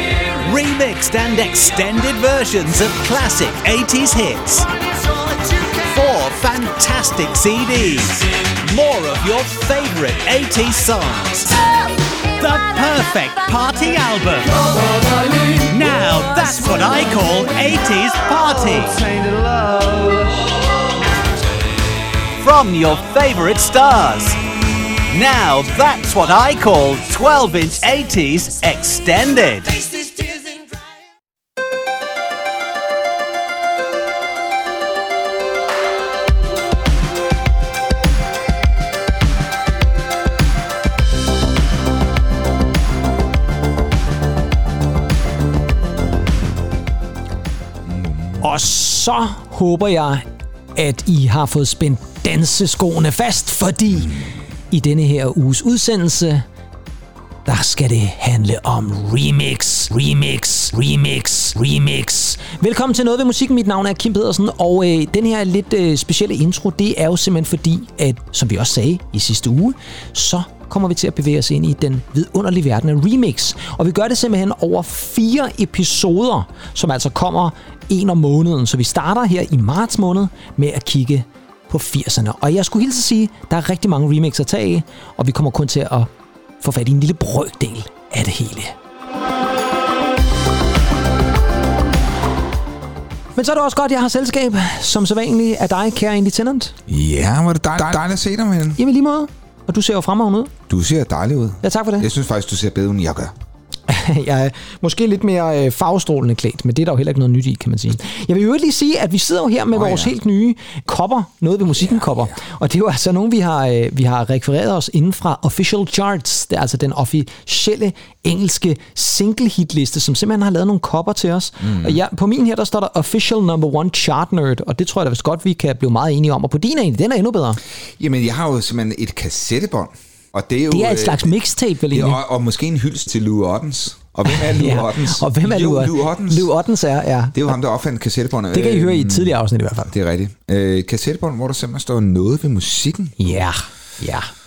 Remixed and extended versions of classic 80s hits. Four fantastic CDs. More of your favorite 80s songs. The perfect party album. Now that's what I call 80s party. From your favorite stars. Now that's what I call 12 inch 80s extended. Og så håber jeg, at I har fået spændt danseskoene fast, fordi i denne her uges udsendelse, der skal det handle om remix, remix, remix, remix. Velkommen til Noget ved Musikken. Mit navn er Kim Pedersen, og øh, den her lidt øh, specielle intro, det er jo simpelthen fordi, at som vi også sagde i sidste uge, så kommer vi til at bevæge os ind i den vidunderlige verden af remix. Og vi gør det simpelthen over fire episoder, som altså kommer en om måneden. Så vi starter her i marts måned med at kigge på 80'erne. Og jeg skulle hilse at sige, der er rigtig mange remixer at tage af, og vi kommer kun til at få fat i en lille brøkdel af det hele. Men så er det også godt, at jeg har selskab, som så vanligt er dig, kære Andy Tennant. Ja, er det dejligt, dejligt at se dig, men Jamen lige måde. Og du ser jo fremragende ud. du ser dejlig ud. Ja, tak for det. Jeg synes faktisk, du ser bedre ud, end jeg gør. jeg er måske lidt mere øh, farvestrålende klædt, men det er der jo heller ikke noget nyt i, kan man sige. Jeg vil jo lige sige, at vi sidder jo her med oh, vores ja. helt nye kopper, noget ved musikken kopper. Og det er jo altså nogle, vi har, øh, vi har rekvireret os inden fra Official Charts. Det er altså den officielle engelske single hitliste, som simpelthen har lavet nogle kopper til os. Mm. Og ja, på min her, der står der Official Number One Chart Nerd, og det tror jeg da vist godt, vi kan blive meget enige om. Og på din egentlig, den er endnu bedre. Jamen, jeg har jo simpelthen et kassettebånd. Og det er jo... Det er et øh, slags mixtape, vel Ja, egentlig? og, og måske en hyldest til Lou Ottens. Og hvem er Lou Ja, Ottens? Og hvem er Lou, Lou Ottens? Lou Ottens er, ja. Det er jo ham, der opfandt kassettebåndet. Det kan I høre i et Øhm, tidligere afsnit i hvert fald. Det er rigtigt. Øh, et kassettebånd, hvor der simpelthen står noget ved musikken. Ja, ja.